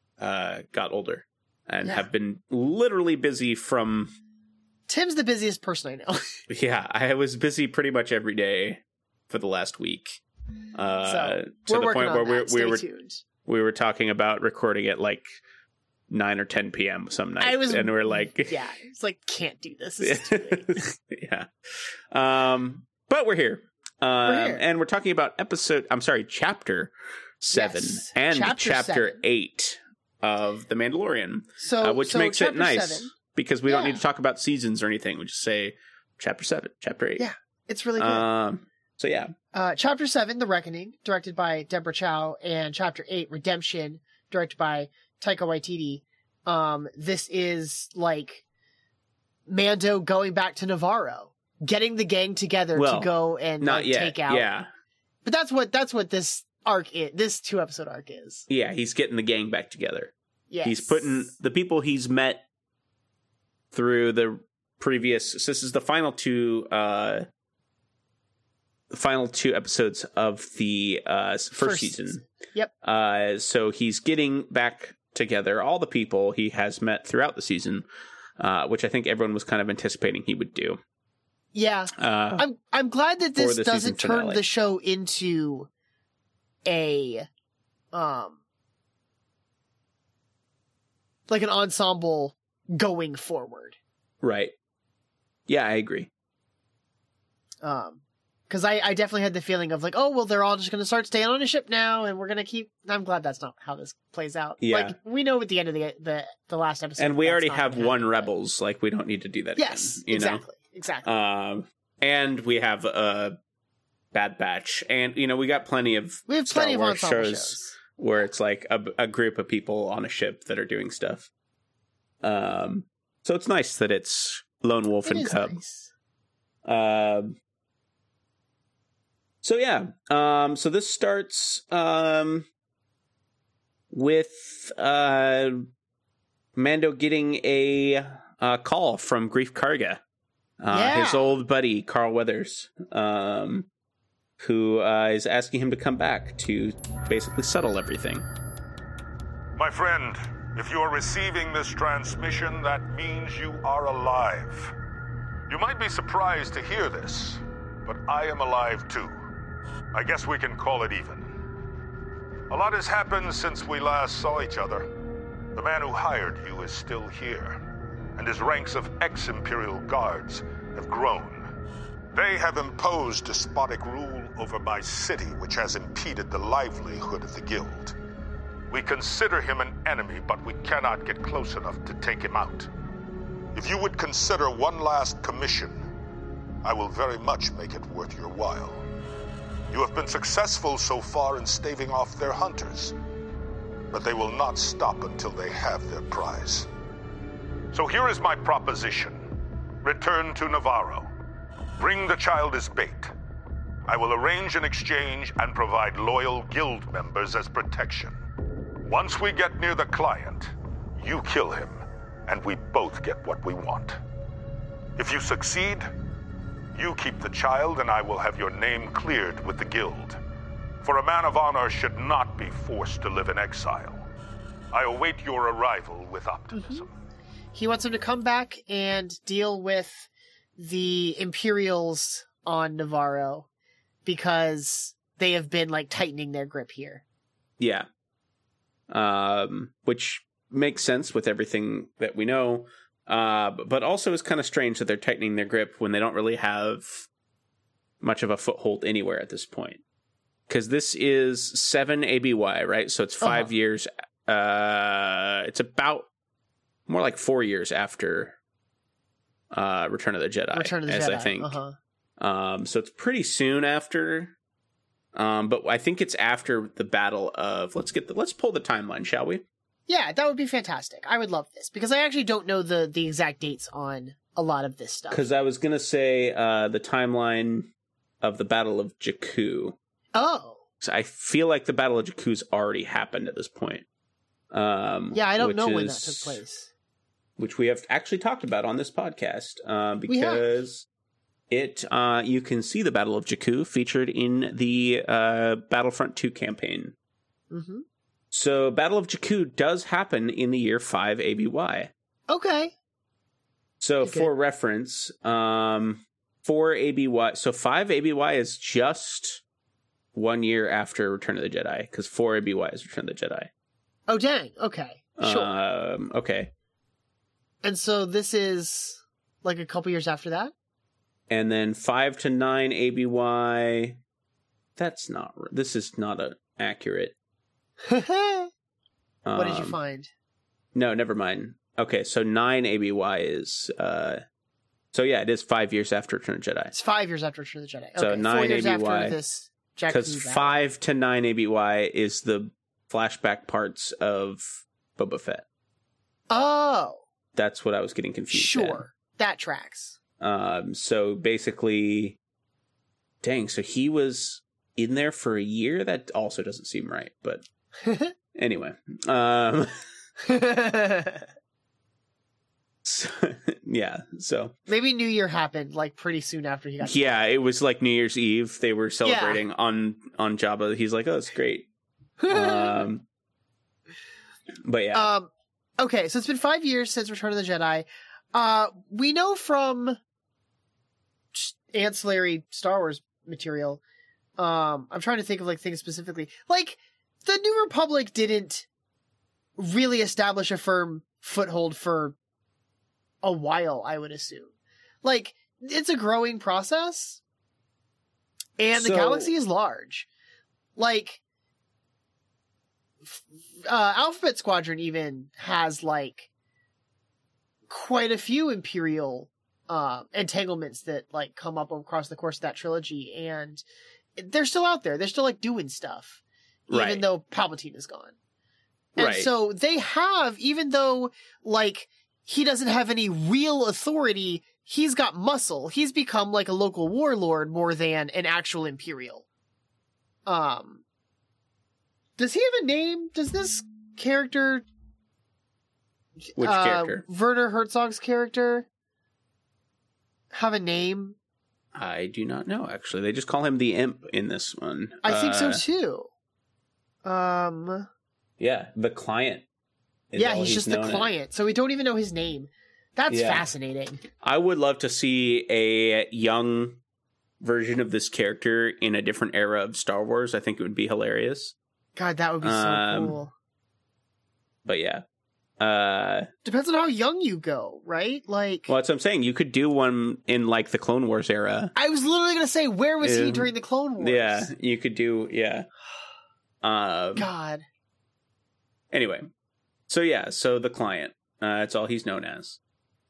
uh, got older and Yeah. have been literally busy from Tim's the busiest person I know. yeah, I was busy pretty much every day for the last week. Uh, Mm. So, to we're the working point on where that. we, Stay we were tuned. we were talking about recording at like nine or ten p.m. some night, I was and we're like, yeah, it's like can't do this. this is too late. yeah. Um, but we're here. Um, here. and we're talking about episode. I'm sorry, chapter seven Yes, and chapter, chapter seven. eight of The Mandalorian, So, uh, which so makes it chapter nice Seven, because we don't Yeah. need to talk about seasons or anything. We just say chapter seven, chapter eight. Yeah, it's really good. Um, so yeah, Uh, chapter 7, The Reckoning, directed by Deborah Chow, and Chapter 8, Redemption, directed by Taika Waititi. Um, this is like Mando going back to Navarro, getting the gang together Well, to go and not like, yet. take out. Yeah, But that's what that's what this arc is. This two episode arc is. yeah. He's getting the gang back together. Yes. He's putting the people he's met through the previous. So this is the final two, uh, the final two episodes of the uh, s- first, season. Yep. Uh, so he's getting back together all the people he has met throughout the season, uh, which I think everyone was kind of anticipating he would do. Yeah. Uh, I'm I'm glad For that this the season doesn't turn finale. the show into a um like an ensemble going forward. right. Yeah, I agree. Um because I, I definitely had the feeling of like, oh well they're all just gonna start staying on a ship now and we're gonna keep I'm glad that's not how this plays out. Yeah. Like we know at the end of the the, the last episode. And we that's already not have gonna one happen, but- rebels. Like we don't need to do that. Yes, again, you know. exactly. Exactly. Um, and we have uh, Bad Batch, and you know we got plenty of we have Star plenty of Wars ensemble shows. shows. where it's like a, a group of people on a ship that are doing stuff. Um, so it's nice that it's lone wolf It and is cub. nice. Um, so yeah, um, so this starts um, with uh, Mando getting a uh, call from Grief Karga, uh, Yeah. his old buddy Carl Weathers, um, who uh, is asking him to come back to basically settle everything. My friend, if you are receiving this transmission, that means you are alive. You might be surprised to hear this, but I am alive too. I guess we can call it even. A lot has happened since we last saw each other. The man who hired you is still here, and his ranks of ex Imperial guards have grown. They have imposed despotic rule over my city, which has impeded the livelihood of the guild. We consider him an enemy, but we cannot get close enough to take him out. If you would consider one last commission, I will very much make it worth your while. You have been successful so far in staving off their hunters, but they will not stop until they have their prize. So here is my proposition return to Navarro. Bring the child as bait. I will arrange an exchange and provide loyal guild members as protection. Once we get near the client, you kill him, and we both get what we want. If you succeed, you keep the child, and I will have your name cleared with the guild. For a man of honor should not be forced to live in exile. I await your arrival with optimism. He wants him to come back and deal with the Imperials on Navarro because they have been like tightening their grip here. Yeah. Um, which makes sense with everything that we know. Uh, b- but also is kind of strange that they're tightening their grip when they don't really have much of a foothold anywhere at this point. Because this is seven ABY, right? So it's 5 Uh-huh. years. Uh, it's about more like four years after uh, Return of the Jedi. Return of the as Jedi. I think. Uh-huh. Um, so it's pretty soon after. Um, but I think it's after the battle of let's get the let's pull the timeline, shall we? Yeah, that would be fantastic. I would love this because I actually don't know the the exact dates on a lot of this stuff. Because I was gonna say uh, the timeline of the battle of Jakku. Oh, So I feel like the battle of Jakku's already happened at this point. Um, yeah, I don't which know when that is- took place. which we have actually talked about on this podcast uh, We have. because it uh, you can see the battle of Jakku featured in the uh, Battlefront Two campaign hmm So, Battle of Jakku does happen in the year 5 ABY. Okay, So, Okay. for reference, um, 4 ABY. So, 5 ABY is just one year after Return of the Jedi, because 4 ABY is Return of the Jedi. Oh dang. Okay. Sure. Um, okay. and so this is like a couple years after that. And then 5 to 9 ABY. That's not. r- This is not a, accurate. what did you Um, find? No, never mind. Okay, so 9 ABY is. Uh, so, yeah, it is five years after Return of the Jedi. It's five years after Return of the Jedi. Okay, So four nine years ABY. after this. Jack because Hugh battle. five to nine ABY is the flashback parts of Boba Fett. Oh, That's what I was getting confused. sure, that tracks. at. Um. So basically, dang. So he was in there for a year. That also doesn't seem right. But anyway, um. so- yeah. So Maybe New Year happened like pretty soon after he got. yeah, it was like New Year's Eve. They were celebrating on on Jabba. He's like, oh, it's great. Um. But yeah. Um, okay, so it's been five years since Return of the Jedi. Uh, we know from s- ancillary Star Wars material. Um, I'm trying to think of like things specifically. Like the New Republic didn't really establish a firm foothold for a while. I would assume, like it's a growing process, and the So- galaxy is large. Like uh, Alphabet Squadron even has like quite a few Imperial uh, entanglements that like come up across the course of that trilogy, and they're still out there. They're still like doing stuff, even Right. though Palpatine is gone. And Right. so they have, even though like he doesn't have any real authority, he's got muscle. He's become like a local warlord more than an actual imperial. Um Does he have a name? Does this character Which uh, character? Werner Herzog's character have a name? I do not know. Actually, they just call him the imp in this one. I think so Uh, too. Um Yeah, the client. is yeah, all he's, just the known as. client. So we don't even know his name. That's Yeah. fascinating. I would love to see a young version of this character in a different era of Star Wars. I think it would be hilarious. God, that would be so Um, cool. But yeah. Uh Depends on how young you go, right? Like well that's what I'm saying. You could do one in like the Clone Wars era. I was literally gonna say, where was he Um, during the Clone Wars? Yeah. You could do yeah. Um God. anyway. So yeah, so the client. Uh that's all he's known as.